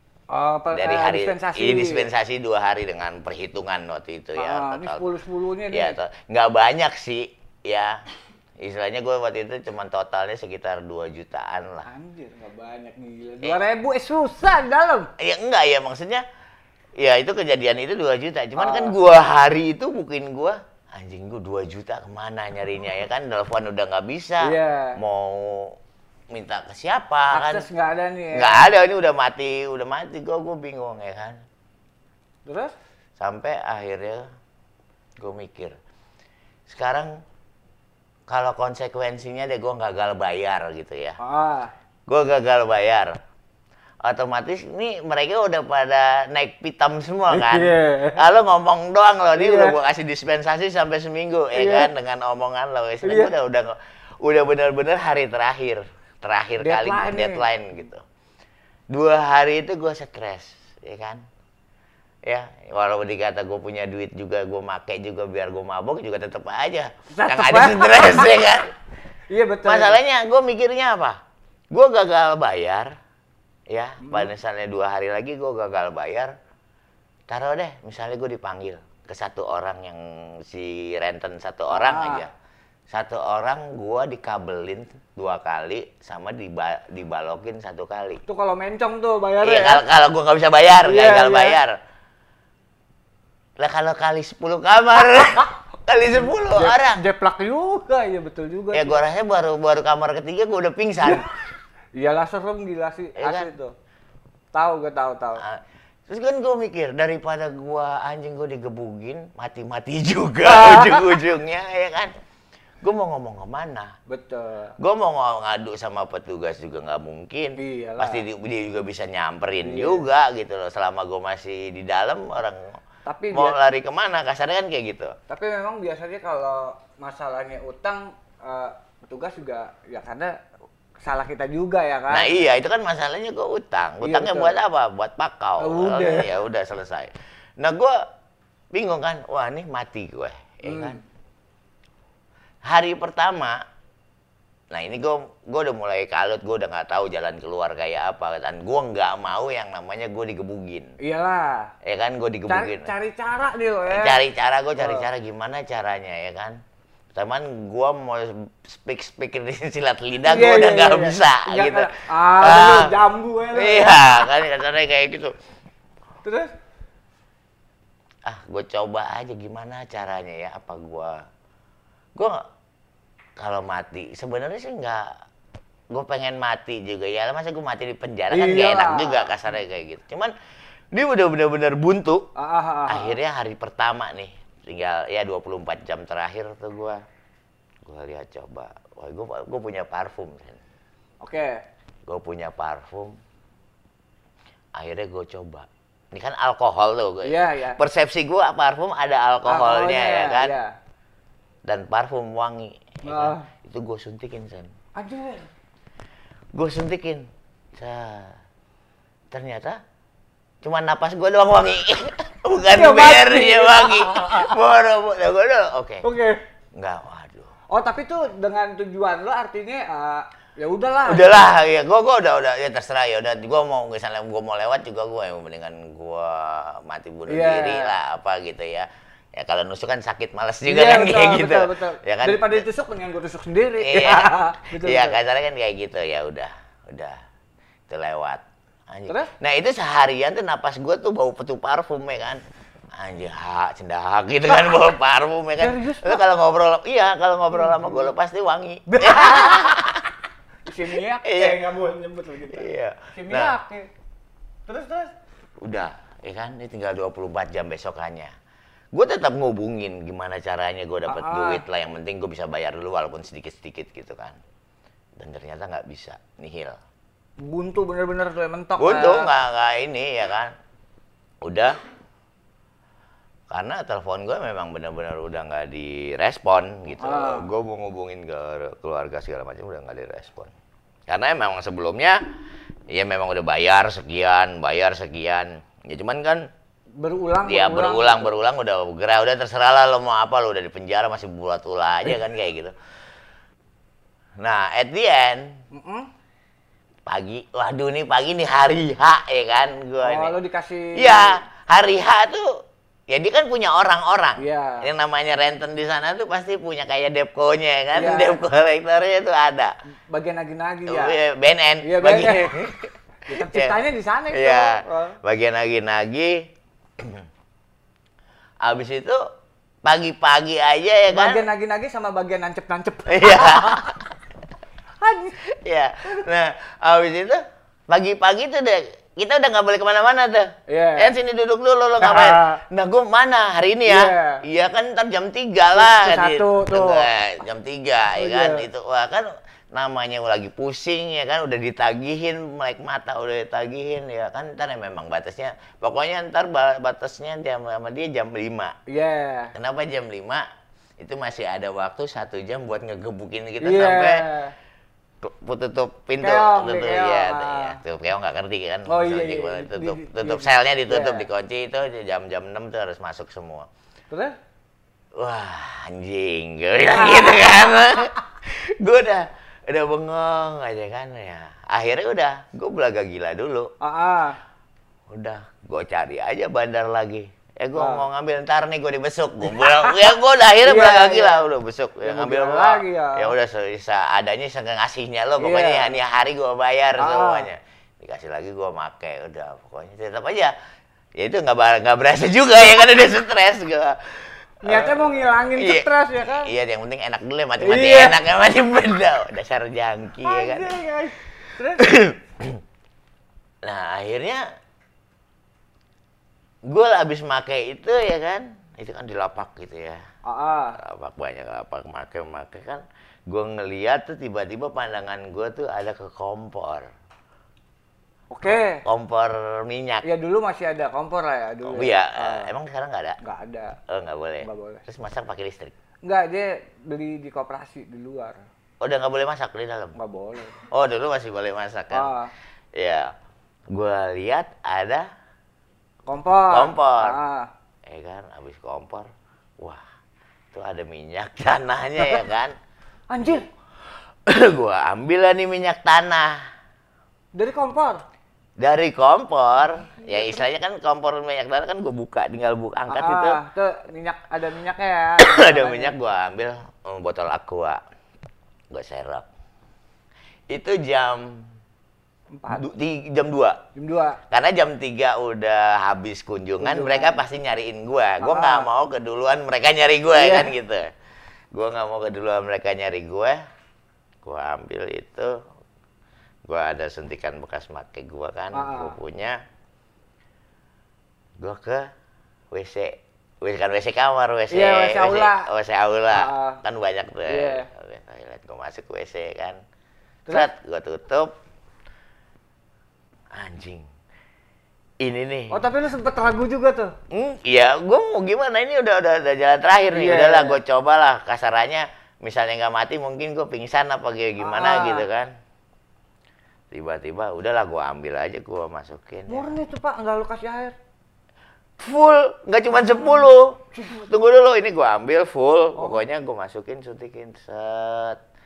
Oh, per- dari eh, hari dispensasi. iya, dispensasi dua hari dengan perhitungan waktu itu ya Ah, ini total. sepuluh sepuluhnya ya nih. to- nggak banyak sih ya istilahnya gue waktu itu cuma totalnya sekitar 2 jutaan lah Anjir, nggak banyak gila. Dua ribu eh susah dalam. ya enggak ya maksudnya ya itu kejadian itu 2 juta cuman Ah. kan gua hari itu mungkin gua anjing gua 2 juta ke mana nyarinya ya kan telepon udah nggak bisa Iya. mau minta ke siapa Akses kan nggak ada nih ya. nggak ada ini udah mati udah mati gua gua bingung ya kan Terus? sampai akhirnya gue mikir sekarang kalau konsekuensinya deh gue gagal bayar gitu ya Ah, gue gagal bayar otomatis ini mereka udah pada naik pitam semua kan Iya. lalu ngomong doang loh ini Iya. udah gue kasih dispensasi sampai seminggu ya Iya. kan dengan omongan lo istilahnya Iya. udah udah udah benar-benar hari terakhir terakhir kali Deadline nih. deadline gitu. Dua hari itu gue stres, ya kan? Ya, walaupun dikata gue punya duit juga, gue make juga biar gue mabok juga tetap aja. Tetep yang ada stres ya kan? Iya betul. Masalahnya gue mikirnya apa? Gue gagal bayar, ya. Hmm. Pada misalnya dua hari lagi gue gagal bayar, taruh deh, misalnya gue dipanggil ke satu orang yang si renten satu orang Ah. aja. Satu orang gue dikabelin dua kali sama diba- dibalokin satu kali. Itu kalau mencong tuh bayarnya. Iya ya. kalau kalau gue nggak bisa bayar, Iya, gagal iya. bayar. Lah kalau kali 10 kamar, kali 10 Jep- orang. Jeplak juga, iya betul juga. Ya sih. gue rasa baru baru kamar ketiga gue udah pingsan. Iyalah serem gila sih, Iya asli kan? tuh. Tahu gue tahu tahu. Ah, Terus kan gue mikir daripada gua anjing gue digebugin mati-mati juga ujung-ujungnya ya kan. Gue mau ngomong ke mana? Betul. Gue mau ng- ngadu sama petugas juga nggak mungkin. Iyalah. Pasti di- dia juga bisa nyamperin Iya. juga gitu loh. Selama gue masih di dalam orang Tapi mau dia- lari ke mana? Kasarnya kan kayak gitu. Tapi memang biasanya kalau masalahnya utang eh, petugas juga ya karena salah kita juga ya kan. Nah iya itu kan masalahnya gue utang. Iya, Utangnya betul. buat apa? Buat pakau. Oh, udah. Ya udah selesai. Nah gue bingung kan. Wah ini mati gue. Ya Hmm. kan? Hari pertama, nah ini gue gue udah mulai kalut. Gue udah nggak tahu jalan keluar kayak apa. Dan gue nggak mau yang namanya gue digebugin. Iyalah. Ya kan gue Cari, digebugin. cari cara nih lo ya. Cari cara gue cari Oh. cara gimana caranya ya kan. Teman gue mau speak speak di silat lidah gue Iya, udah iya, nggak iya. bisa Iya, gitu. kan. Ah, lu jambu ya. Iya, kan kasarnya kayak gitu. Terus Ah, gue coba aja gimana caranya ya, apa gue... Gue kalau mati, sebenarnya sih nggak... Gue pengen mati juga, ya masa gue mati di penjara kan gak Iyalah. enak juga kasarnya kayak gitu. Cuman dia udah bener-bener buntu. ah, ah, ah, ah. Akhirnya hari pertama nih, tinggal ya 24 jam terakhir tuh gue. Gue lihat coba, wah gue gue punya parfum. Oke. gue punya parfum akhirnya gue coba ini kan alkohol tuh gue Iya, iya. persepsi gue parfum ada alkoholnya ya kan Iya. dan parfum wangi ya kan? Itu gue suntikin sen Anjir. gue suntikin. Sa- ternyata cuma napas gue doang wangi. Bukan Ya, bernya wangi. Bodoh bodoh bodoh. Oke. Oke. nggak waduh. Oh, tapi tuh dengan tujuan lo artinya eh, ya udahlah. udahlah ya gua gua udah udah ya terserah ya udah. Gua mau misalnya gua mau lewat juga gua yang mendingan gua mati bunuh Iya. diri lah apa gitu ya ya kalau nusuk kan sakit males juga Iya, kan betul, kayak gitu Betul, betul. ya kan Daripada ditusuk mendingan gue tusuk sendiri. iya betul, iya kasarnya kan kayak gitu ya udah udah itu lewat Anjing. Terus? nah itu seharian tuh napas gua tuh bau petu parfum ya kan anjir hak cendak gitu kan bau parfum ya kan lu kalau ngobrol iya kalau ngobrol sama gua lu pasti wangi Simiak, Iya. eh nggak boleh nyebut lagi. iya Simiak. nah ya. Terus terus. udah ya kan ini tinggal 24 jam besokannya gue tetap ngubungin gimana caranya gue dapat Ah, ah. duit lah. Yang penting gue bisa bayar dulu walaupun sedikit sedikit gitu kan. Dan ternyata nggak bisa nihil. Buntu bener-bener tuh mentok. buntu nggak nggak ini ya kan. Udah. Karena telepon gue memang benar-benar udah nggak direspon gitu. Ah. gue mau ngubungin ke keluarga segala macam udah nggak direspon. Karena memang sebelumnya ya memang udah bayar sekian bayar sekian. Ya cuman kan Berulang, Ya berulang berulang udah gerah udah terserah lah lo mau apa lo udah di penjara masih buat ulah aja kan kayak gitu. Nah at the end Mm-mm. pagi, waduh nih pagi nih hari H ya kan gua Oh, lo ini. dikasih. Iya hari H tuh ya dia kan punya orang-orang. Iya. Yang namanya renten di sana tuh pasti punya kayak depkonya ya kan, Iya. debt collectornya tuh ada. Bagian nagi-nagi ya. iya, BNN. Iya, Bagi- BNN. Ya, kan ceritanya di sana itu. Iya. Oh. Bagian nagi-nagi. Abis itu pagi-pagi aja ya kan. Bagian nagi-nagi sama bagian nancep-nancep. Iya. Iya. Nah, abis itu pagi-pagi tuh deh kita udah nggak boleh ke mana-mana tuh. Iya. Eh sini duduk dulu lo ngapain? nah gue mana hari ini ya? Iya. Iya kan ntar jam 3 lah. Satu tuh. Eh, Jam 3 ya Oh, kan iya. itu wah kan namanya lagi pusing ya kan udah ditagihin melek mata udah ditagihin ya kan ntar ya memang batasnya pokoknya ntar ba- batasnya dia sama dia jam 5 Iya. Kenapa jam 5? Itu masih ada waktu satu jam buat ngegebukin kita Iya. sampai tutup pintu Keong, tutup di keong, ya, ya tutup keong nggak ngerti kan Oh, iya, iya, iya. tutup Di- tutup di- selnya ditutup iya. dikunci itu jam-jam 6 tuh harus masuk semua Terus? wah anjing gue bilang gitu kan gue udah udah bengong aja kan ya akhirnya udah gue belaga gila dulu Ah, ah. udah gue cari aja bandar lagi eh gue Ah. mau ngambil ntar nih gue dibesuk gue bilang ya gue udah akhirnya Iya, belaga iya. gila udah besuk Ya, ya, ngambil apa lagi ya. ya udah se adanya ngasihnya lo pokoknya Iya. ya nih hari gue bayar Ah. semuanya dikasih lagi gue make udah pokoknya tetap aja ya itu nggak nggak berasa juga ya kan udah stres gue Niatnya mau ngilangin Iya. stres ya kan? Iya, yang penting enak dulu ya, mati-mati Iya. enak ya, mati benda. Dasar jangki ya kan. Anjing, guys. Terus? Nah, akhirnya gue habis make itu ya kan, itu kan di lapak gitu ya. Ah, ah. Lapak banyak lapak make make kan. Gue ngeliat tuh tiba-tiba pandangan gue tuh ada ke kompor. Oke. Kompor minyak. Ya dulu masih ada kompor lah ya dulu. Oh, iya, Ah. eh, emang sekarang nggak ada? Nggak ada. Oh, nggak boleh. Nggak boleh. Terus masak pakai listrik. Nggak, dia beli di koperasi di luar. Oh, udah nggak boleh masak di dalam. Nggak boleh. Oh, dulu masih boleh masak kan? Ah, Ya, gue lihat ada kompor. Kompor. Ah. ya kan habis kompor wah itu ada minyak tanahnya ya kan Anjir, gua ambil lah nih minyak tanah dari kompor. Dari kompor ya istilahnya kan kompor minyak tanah kan gua buka tinggal buka angkat ah, itu Tuh, minyak ada minyaknya ya. ada minyak gua ambil eh, botol aqua gua serok itu jam Empat. du- ti- jam 2 Jam dua. karena jam 3 udah habis kunjungan, Kunjungan. mereka pasti nyariin gua. Gua Ah. nggak mau keduluan mereka nyari gua Iya. kan gitu. Gua nggak mau keduluan mereka nyari gua. Gua ambil itu. Gua ada suntikan bekas make gua kan, Ah. gua punya. Gua ke WC. WC kan WC kamar, WC, Iya, WC aula. WC aula. Ah. Kan banyak tuh. Iya. Oke, toilet gua masuk WC kan. Terus? Gua tutup. Anjing. Ini nih. Oh, tapi lu sempet ragu juga tuh. Hmm, iya, gue mau gimana ini udah udah, udah jalan terakhir nih, Iya. udahlah gue cobalah kasarannya, misalnya nggak mati mungkin gue pingsan apa kayak gimana Ah. gitu kan. Tiba-tiba udahlah gue ambil aja gue masukin. ya. Murni tuh pak, nggak lu kasih air. Full, nggak cuma 10. Tunggu dulu, ini gue ambil full, Oh. pokoknya gue masukin suntikin set.